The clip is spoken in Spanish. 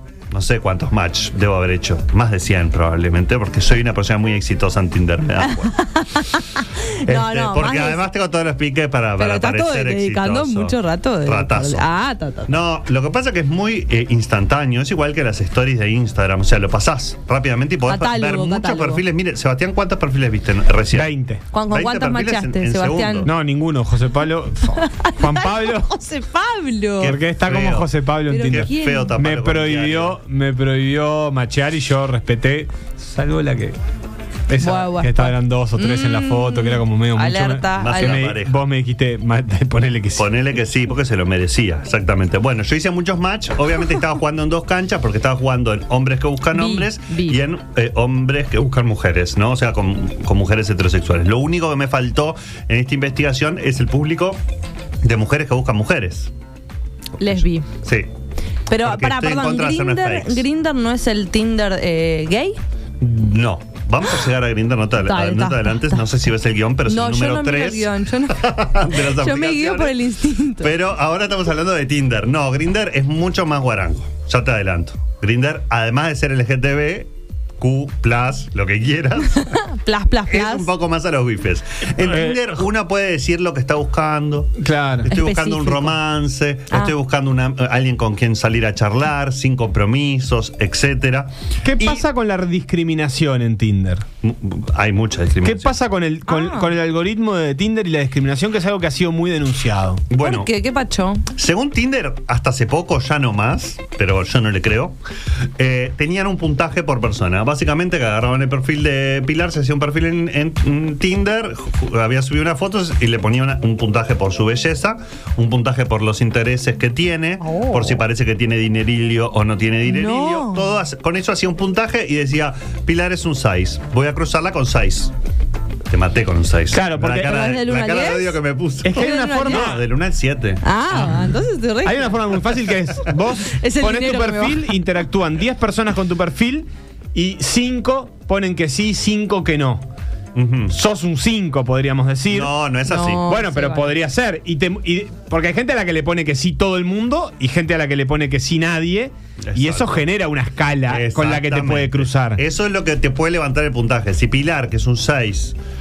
no sé cuántos match debo haber hecho. Más de 100 probablemente, porque soy una persona muy exitosa en Tinder. me da cuenta. No, no, más porque de- además tengo todos los piques Pero para, para estás todo parecer dedicando exitoso. mucho rato. De... Ratazo. Ah, ta, ta, ta. No, lo que pasa es que es muy eh, instantáneo, es igual que las stories de Instagram, o sea, lo pasás rápidamente y podés pa- ver Catálogo, muchos catálogo. perfiles. Mire, Sebastián, ¿cuántos perfiles viste en- recién? 20. ¿Con, con 20 cuántos perfiles en- machaste, en Sebastián? segundos. No, ninguno. José Pablo. Juan Pablo. José Pablo. Porque está como Feo. José Pablo en Pero Tinder. qué- ¿Quién? feo tapar Me con prohibió, diario. me prohibió machear y yo respeté, salvo la que. Esa, Buah, buah. que estaban eran dos o tres en la Mm. foto, que era como medio Alerta, mucho. me- que alerta. me- Pareja. vos me dijiste, ma- ponele que sí. Ponele que sí, porque se lo merecía, exactamente. Bueno, yo hice muchos match, obviamente estaba jugando en dos canchas, porque estaba jugando en hombres que buscan Vi, hombres vi. y en eh, hombres que buscan mujeres, ¿no? O sea, con, con mujeres heterosexuales. Lo único que me faltó en esta investigación es el público de mujeres que buscan mujeres. Lesbi. Sí. Pero, Porque para, estoy en perdón, contra de hacer unas Grinder, fakes. no es el Tinder eh, gay. No. Vamos a llegar a Grindr, no te, adel- Dale, no te ta, adelantes. ta, ta. No sé si ves el guión, pero es no, el yo no número miro el 3. guión, yo, no- de las yo me guío por aplicaciones. el instinto. Pero ahora estamos hablando de Tinder. No, Grinder es mucho más guarango. Ya te adelanto. Grinder, además de ser LGTB, Q, lo que quieras, plas, plas, es plas. un poco más a los bifes. En Eh. Tinder uno puede decir lo que está buscando. Claro. Estoy buscando un Específico. romance, Ah. estoy buscando una- alguien con quien salir a charlar, sin compromisos, etcétera. ¿Qué Y- pasa con la discriminación en Tinder? M- m- Hay mucha ¿Qué discriminación. pasa con el, con, Ah. con el algoritmo de Tinder y la discriminación, que es algo que ha sido muy denunciado? Bueno, ¿Por qué? ¿Qué pacho? Según Tinder, hasta hace poco, ya no más, pero yo no le creo, eh, tenían un puntaje por persona. Básicamente que agarraban el perfil de Pilar, se hacía un perfil en, en- en Tinder, ju- había subido unas fotos y le ponían una- un puntaje por su belleza, un puntaje por los intereses que tiene, Oh. por si parece que tiene dinerillo o no tiene dinerillo. No. Todo hace- con eso hacía un puntaje y decía, Pilar es un 6, voy a cruzarla con 6. Te maté con un 6. Claro, porque- la cara, ¿Pero es de, del uno la al cara de diez? odio que me puso. Es que hay Pero una no, forma. No, del 1 al 7. Ah, entonces te re- Hay una forma muy fácil que es, vos Es el pones tu dinero que me perfil, va. interactúan 10 personas con tu perfil y 5 ponen que sí, 5 que no. Ujú. Sos un 5, podríamos decir. No, no es así. No. Bueno, sí, pero vale. podría ser. Y te- y- porque hay gente a la que le pone que sí todo el mundo y gente a la que le pone que sí nadie. Y eso Exacto. genera una escala con la que te puede Exactamente. cruzar. Eso es lo que te puede levantar el puntaje. Si Pilar, que es un 6,